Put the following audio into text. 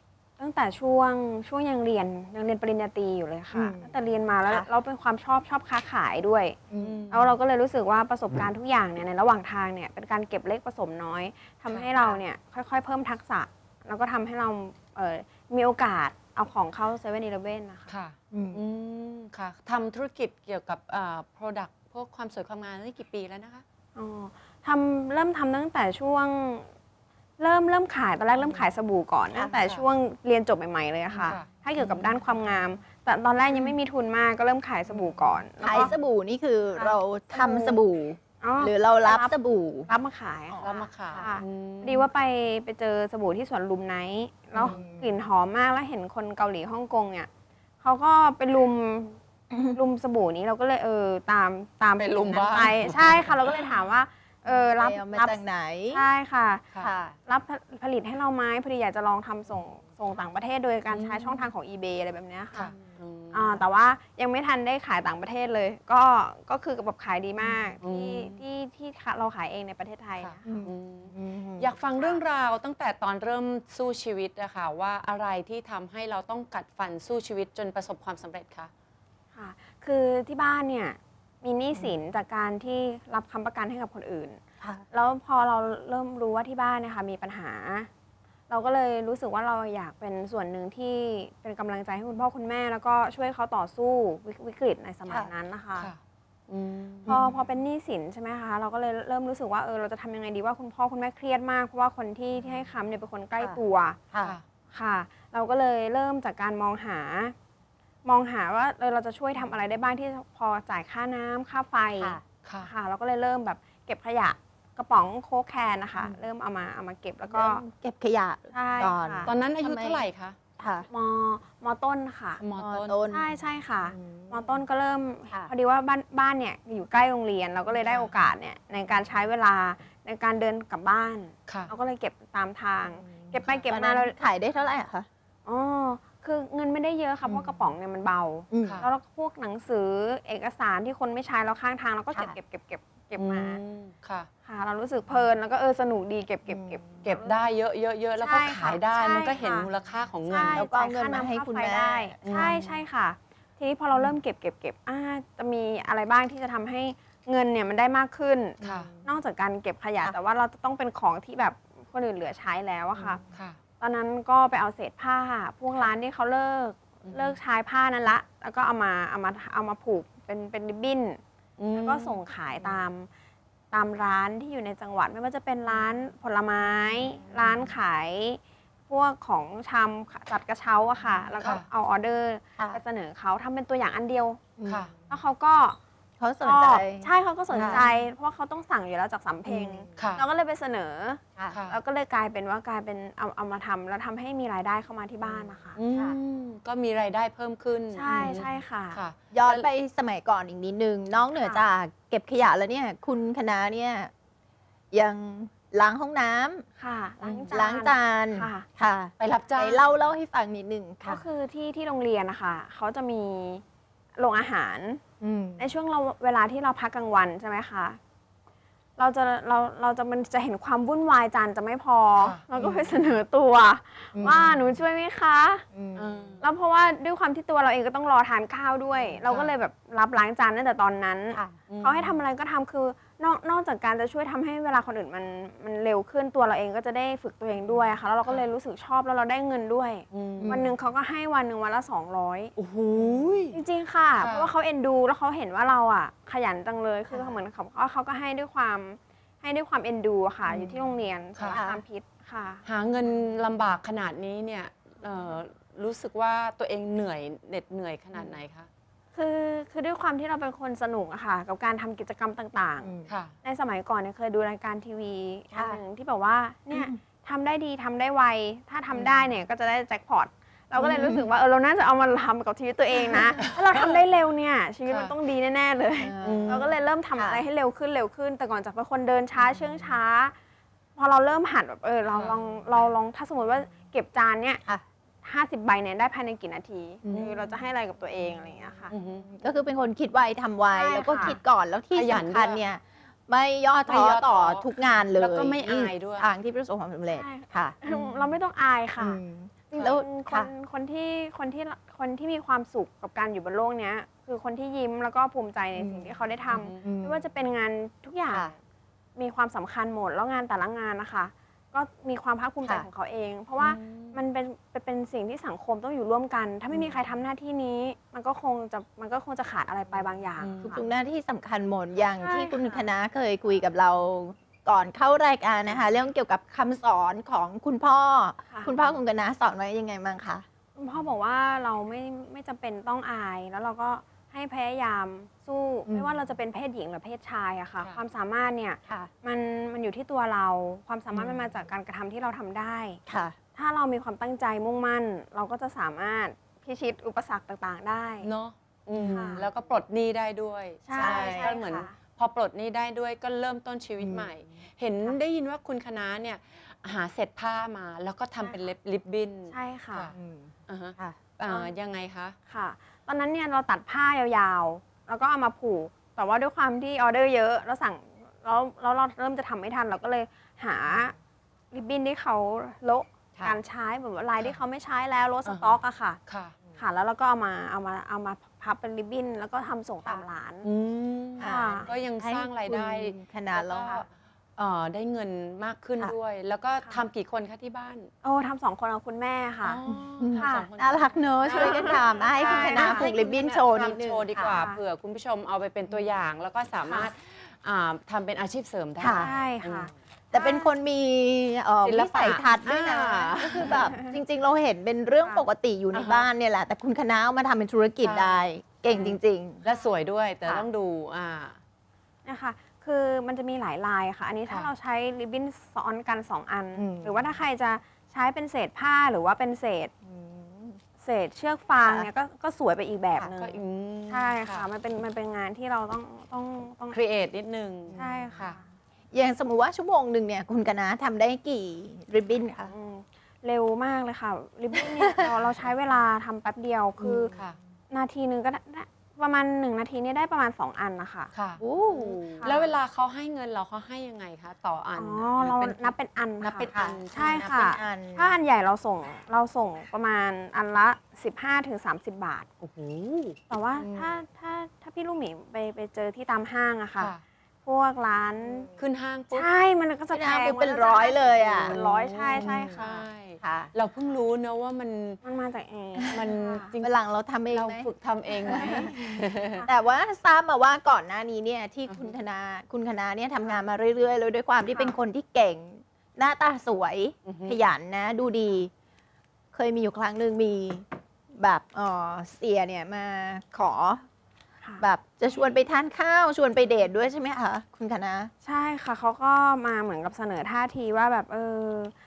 ตั้งแต่ช่วงช่วงยังเรียนยังเรียนปริญญาตรีอยู่เลยค่ะอืมตั้งแต่เรียนมาแล้วค่ะ เราเป็นความชอบชอบค้าขายด้วย อืม แล้วเราก็เลยรู้สึกว่าประสบการณ์ทุกอย่างเนี่ยในระหว่างทางเนี่ยเป็นการเก็บเล็กผสมน้อยทำให้เราเนี่ยค่อยๆ เพิ่มทักษะ แล้วก็ทำให้เราเอ่อมีโอกาสเอาของเข้าเซเว่นอีเลฟเว่นนะคะ ค่ะ อืม อืม ค่ะ ทำธุรกิจเกี่ยวกับอ่า product พวกความสวยความงามนี่กี่ปีแล้วนะคะ อ๋อทำเริ่มทำตั้งแต่ช่วง เริ่มเริ่มขายตอนแรกเริ่มขายสบู่ก่อนค่ะตั้งแต่ค่ะช่วงเรียนจบใหม่ๆเลยอะค่ะ ค่ะ ถ้าเกี่ยวกับด้านความงาม แต่ตอนแรกยังไม่มีทุนมากก็เริ่มขายสบู่ก่อนแล้วขายก็ สบู่นี่คือค่ะ เราทำสบู่ อ๋อหรือเรารับรับสบู่ รับมาขายอ๋อค่ะ แล้วมาขายค่ะ อืมพอดีว่าไปไปเจอสบู่ที่สวนลุมไนท์แล้วอืม กลิ่นหอมมากแล้วเห็นคนเกาหลีฮ่องกงเนี่ยเขาก็ไปลุมลุมสบู่นี้เราก็เลยเออตามตามไปลุมนั้นบ้าง ไปใช่ค่ะเราก็เลยถามว่า เออรับไปเอามารับจากไหน ใช่ค่ะ ค่ะ รับผผลิตให้เราไหมพอดีอยากจะลองทำส่งส่งต่างประเทศโดยการอืมใช้ช่องทางของ eBay อะไรแบบเนี้ยค่ะ ค่ะ อืม อ่าแต่ว่ายังไม่ทันได้ขายต่างประเทศเลย ก็ก็คือแบบขายดีมากที่ที่ที่เราขายเองในประเทศไทยค่ะนะอืมอืมอยากฟังเรื่องราวตั้งแต่ตอนเริ่มสู้ชีวิตอะค่ะว่าอะไรที่ทำให้เราต้องกัดฟันสู้ชีวิตจนประสบความสำเร็จคะ ค่ะ คือที่บ้านเนี่ย มีหนี้สินจากการที่รับค้ำประกันให้กับคนอื่น ค่ะแล้วพอเราเริ่มรู้ว่าที่บ้านเนี่ยค่ะมีปัญหา เราก็เลยรู้สึกว่าเราอยากเป็นส่วนหนึ่งที่เป็นกำลังใจให้คุณพ่อคุณแม่ แล้วก็ช่วยเขาต่อสู้วิวิกฤตในสมัยค่ะนั้นนะคะ ค่ะอืมพอพอเป็นหนี้สินใช่ไหมคะเราก็เลยเริ่มรู้สึกว่าเออเราจะทำยังไงดีว่าคุณพ่อคุณแม่เครียดมากเพราะว่าคนที่ที่ให้ค้ำเนี่ยเป็นคนใกล้ค่ะตัวค่ะค่ะ ค่ะ เราก็เลยเริ่มจากการมองหา มองหาว่าเออเราจะช่วยทำอะไรได้บ้างที่พอจ่ายค่าน้ำค่าไฟค่ะ ค่ะ ค่ะเราก็เลยเริ่มแบบเก็บขยะกระป๋องโค้กแคนนะคะ อืม เริ่มเอามาเอามาเก็บแล้วก็เริ่มเก็บขยะใช่ก่อนค่ะ ตอนนั้นอายุทำไมเท่าไหร่คะค่ะมมต้นค่ะมต้นต้น ใช่ใช่ค่ะ อืม มต้นก็เริ่มค่ะ พอดีว่าบ้านบ้านเนี่ยอยู่ใกล้โรงเรียนเราก็เลยได้ค่ะโอกาสเนี่ยในการใช้เวลาในการเดินกลับบ้าน ค่ะ เราก็เลยเก็บตามทาง เก็บไปเก็บตอนมานั้นเราขายได้เท่าไหร่อะคะอ๋อ คือเงินไม่ได้เยอะค่ะเพอืราะมกระป๋องเนี่ยมันเบา อืม ค่ะ แล้วพวกหนังสือเอกสารที่คนไม่ใช้แล้วข้างทางเราก็เก็บค่ะ เก็บเก็บเก็บเก็บมาอืมค่ะค่ะ เรารู้สึกเพลินแล้วก็เออสนุกดีเก็บเก็บเก็บ เก็บได้เยอะเยอะเยอะแล้วก็ใช่ค่ะขายได้ใช่มันก็เห็นค่ะ มูลค่าของเงิน ใช่แล้วก็เอาเงินมาให้คุณแม่จ่ายค่าน้ำค่าไฟได้ใช่อืมใช่ค่ะ ทีนี้พอเราเริ่มเก็บเก็บเก็บอ่าจะมีอะไรบ้างที่จะทำให้เงินเนี่ยมันได้มากขึ้น ค่ะ นอกจากการเก็บขยะค่ะ แต่ว่าเราจะต้องเป็นของที่แบบคนอื่นเหลือใช้แล้วอะค่ะ ค่ะต อนนั้นก็ไปเอาเศษผ้า พวกร้านที่เขาเลิกอืมเลิกใช้ผ้านั้นละ แล้วก็เอามาเอามาเอามาผูกเป็นเป็นริบบิ้นอืมแล้วก็ส่งขายตามตามร้านที่อยู่ในจังหวัด ไม่ว่าจะเป็นร้านผลไม้ ร้านขายพวกของชำจัดกระเช้าอะค่ะ แล้วก็ค่ะเอาออเดอร์ค่ะไปเสนอเขาทำเป็นตัวอย่างอันเดียวค่ะแล้วเขาก็ เขาสชนอใจบใช่เขาก็สนใจค่ะเพราะว่าเขาต้องสั่งอยู่แล้วจากสำเพ็งอืมค่ะ เราก็เลยไปเสนอ ค่ะค่ะแล้วก็เลยกลายเป็นว่ากลายเป็นเอาเอามาทำแล้วทำให้มีรายได้เข้ามาที่บ้านนะคะ อืค่ะมก็มีรายได้เพิ่มขึ้นใช่ใช่ค่ะ ค่ะ ย้อนไปสมัยก่อนอีกนิดนึงน้องเหนือค่ะ จากเก็บขยะแล้วเนี่ย คุณคณะเนี่ยยังล้างห้องน้ำค่ะล้างอืมจาน ล้างจานค่ะ ค่ะไปรับไปจ้างเล่าเล่าให้ฟังนิดนึงก็ค่ะ คือที่ที่โรงเรียนนะคะเขาจะมี โรงอาหาร อืม ในช่วงเราเวลาที่เราพักกลางวันใช่ไหมคะ เราจะเราเราจะมันจะเห็นความวุ่นวายจานจะไม่พอ ค่ะเราก็ไปเสนอตัว อืม ว่าหนูช่วยไหมคะ อืมเออแล้วเพราะว่าด้วยความที่ตัวเราเองก็ต้องรอทานข้าวด้วย เราก็เลยแบบ รับล้างจานตั้งแต่ตอนนั้น ค่ะเขาให้ทำอะไรก็ทำคือนอกนอกจากการจะช่วยทำให้เวลาคนอื่นมันมันเร็วขึ้นตัวเราเองก็จะได้ฝึกตัวเองด้วยอะค่ะแล้วเราก็เลยรู้สึกชอบแล้วเราได้เงินด้วย อืมวันหนึ่งเขาก็ให้วันหนึ่งวันละ 200 โอ้โหจริงๆค่ะ ค่ะเพราะว่าเขาเอ็นดูแล้วเขาเห็นว่าเราอะ ขยันจังเลยคือค่ะเหมือนเขาก็เขาก็ให้ด้วยความให้ด้วยความเอ็นดูอะค่ะอืมอยู่ที่โรงเรียนค่ะสารคามพิษค่ะ หาเงินลำบากขนาดนี้เนี่ยเอ่อรู้สึกว่าตัวเองเหนื่อยเหน็ดเหนื่อยขนาดไหนคะ คือคือด้วยความที่เราเป็นคนสนุกอะค่ะ กับการทำกิจกรรมต่างอืมค่ะ ๆ ในสมัยก่อนเนี่ยเคยดูรายการทีวีค่ะอันหนึ่งที่แบบว่าเนี่ยอืมทำได้ดีทำได้ไว ถ้าทำได้เนี่ยก็จะได้แจ็คพอตเราก็เลยอืมรู้สึกว่าเออเราน่าจะเอามาทำกับชีวิตตัวเองนะ ถ้าเราทำได้เร็วเนี่ยชีวิตมันค่ะ ต้องดีแน่ๆเลยอืมเราก็เลยเริ่มทำค่ะอะไรให้เร็วขึ้นเร็วขึ้น แต่ก่อนจากเป็นคนเดินช้าเชื่องช้า พอเราเริ่มหัดแบบเออเราค่ะลองเราลองถ้าสมมติว่าเก็บจานเนี่ย ค่ะ ห้าสิบใบเนี่ยได้ภายในกี่นาทีอืม คือเราจะให้อะไรกับตัวเองอะไรอย่างเงี้ยค่ะ อือฮึก็คือเป็นคนคิดไวทำไวใช่แล้วก็ค่ะคิดก่อนแล้วที่ขยันสำคัญด้วยเนี่ยไม่ย่อไม่ท้อย่อท้อต่อทุกงานเลยแล้วก็ไม่อายด้วย ทางที่ประสบความสำเร็จใช่ ค่ะเราไม่ต้องอายค่ะ อืม จริงๆแล้วคค่ะ นคนที่คนที่คนที่มีความสุขกับการอยู่บนโลกเนี้ย คือคนที่ยิ้มแล้วก็ภูมิใจในสิ่งที่เขาได้ทำอืม ไม่ว่าจะเป็นงานทุกอย่างค่ะ มีความสำคัญหมดแล้วงานแต่ละงานนะคะ ก็มีความภาคภูมิใจค่ะของเขาเอง เพราะว่าอืม มันเป็นเป็นเป็นสิ่งที่สังคมต้องอยู่ร่วมกัน ถ้าไม่มีใครทำหน้าที่นี้ มันก็คงจะมันก็คงจะขาดอะไรไปบางอย่างอืมค่ะทุกๆหน้าที่สำคัญหมดอย่างใช่ที่คุณค่ะ คณะเคยคุยกับเราก่อนเข้ารายการนะคะ เรื่องเกี่ยวกับคำสอนของคุณพ่อ ค่ะ คุณพ่อคุณคณะสอนไว้ยังไงบ้างคะ คุณพ่อบอกว่าเราไม่ไม่จำเป็นต้องอาย แล้วเราก็ ให้พยายามสู้อืมไม่ว่าเราจะเป็นเพศหญิงหรือเพศชายอะค่ะ ค่ะ ความสามารถเนี่ยค่ะ มันมันอยู่ที่ตัวเรา ความสามารถอืม มันมาจากการกระทำที่เราทำได้ ค่ะ ถ้าเรามีความตั้งใจมุ่งมั่น เราก็จะสามารถพิชิตอุปสรรคต่างๆได้ เนาะอืมค่ะแล้วก็ปลดหนี้ได้ด้วยใช่ใช่ก็เหมือนค่ะพอปลดหนี้ได้ด้วยก็เริ่มต้นชีวิตอืม ใหม่ เห็นได้ยินว่าคุณคณะเนี่ยหาเศษผ้ามาแล้วก็ทำเป็นเล็บลิบบิ้นใช่ค่ะ ค่ะ อืมอ่าฮะค่ะ อ่ายังไงคะ ค่ะ ตอนนั้นเนี่ยเราตัดผ้ายาวๆ แล้วก็เอามาผูก แต่ว่าด้วยความที่ออเดอร์เยอะเราสั่งแล้วแล้วเราเริ่มจะทำไม่ทันเราก็เลยหาริบบิ้นที่เขาโละค่ะการใช้แบบว่าลายที่เขาไม่ใช้แล้วลดสอ่าฮะ ต็อกอะค่ะ ค่ะ ค่ะ แล้วเราก็เอามาเอามาเอามาพับเป็นริบบิ้น แล้วก็ทำส่งตามค่ะร้าน อืมค่ะ ก็ยังสร้างรายได้ให้คุณคณะแล้วแล้วก็ เอ่อได้เงินมากขึ้นค่ะด้วย แล้วก็ค่ะ ทำกี่คนคะที่บ้านโอ้ทำสองคนกับคุณแม่ค่ะ อ๋อค่ะทำสองคนน่ารักเนอะช่วยกันทำให้คุณคณะใช่ผูกริบบิ้นโชว์นิดนึทำงโชว์ดีกว่าค่ะ เผื่อคุณผู้ชมเอาไปเป็นตัวอย่าง แล้วก็สามารถอ่าทำเป็นอาชีพเสริมได้ค่ะ ใช่ค่ะ แต่เป็นคนมีเอ่อศิลวิปะสัยทัศน์ด้วยนะอ่าก็คือแบบจริง ๆ เราเห็นเป็นเรื่องค่ะปกติอยู่ในอ่าฮะ บ้านเนี่ยแหละ แต่คุณคณะเอามาทำเป็นธุรกิจใช่ ได้ เก่งจริง และสวยด้วยแต่ค่ะ ต้องดูอ่า นะคะ คือมันจะมีหลายลายค่ะ อันนี้ถ้าค่ะเราใช้ริบบิ้นซ้อนกัน 2 อัน อืม หรือว่าถ้าใครจะใช้เป็นเศษผ้าหรือว่าเป็นเศษๆอืม เศษเชือกฟางค่ะ เนี่ยก็ก็สวยไปอีกแบบหนึงก็อืมใช่ค่ะมันเป็นมันเป็นงานที่เราต้องต้องต้องครีเอทนิดนึง ใช่ค่ะอย่างสมมุติว่าชั่วโมงหนึ่งเนี่ยคุณคณะทำได้กี่ริบบิ้นคะ อืมเร็วมากเลยค่ะริบบิ้นเนี่ยเราเราใช้เวลาทำแป๊บเดียวคืออค่ะ นาทีหนึงก็ได้ได้ ประมาณ 1 นาทีเนี่ยได้ประมาณ 2 อันนะคะค่ะโอ้ค่ะแล้วเวลาเขาให้เงินเราเขาให้ยังไงคะต่ออันอ๋อเรานับเป็นอันนับเป็นค่ะอันใช่ค่ะ นับเป็นอันถ้าอันใหญ่เราส่งเราส่งประมาณอันละ 15-30 บาท โอ้โห แต่ว่าอืม ถ้าถ้าถ้าพี่ลูกหมีไปไปเจอที่ตามห้างอะค่ะ ค่ะ พวกร้าน ขึ้นห้างปุ๊บ ใช่มันก็จะขึ้แพนห้างงปุ๊บเป็นมัก็จร้อยเลยอะ เป็นร้อยใช่ใช่ค่ะ ใช่ค่ะ เราเพิ่งรู้นะว่ามันมันมาจากเองมันค่ะจริงวันหลังเราทำเองเราไหมฝึกทำเองไหม แต่ว่าทราบมาว่าก่อนหน้านี้เนี่ยที่อือฮึคุณคณะคุณคณะเนี่ยทำงานมาเรื่อยๆเลยด้วยความที่ค่ะเป็นคนที่เก่ง หน้าตาสวยอือฮึ ขยันนะ ดูดี เคยมีอยู่ครั้งหนึ่งมีแบบเออเสียเนี่ยมาขอค่ะ แบบจะชวนไปทานข้าวชวนไปเดทด้วยใช่ไหมคะคุณคณะใช่ค่ะเขาก็มาเหมือนกับเสนอท่าทีว่าแบบเออ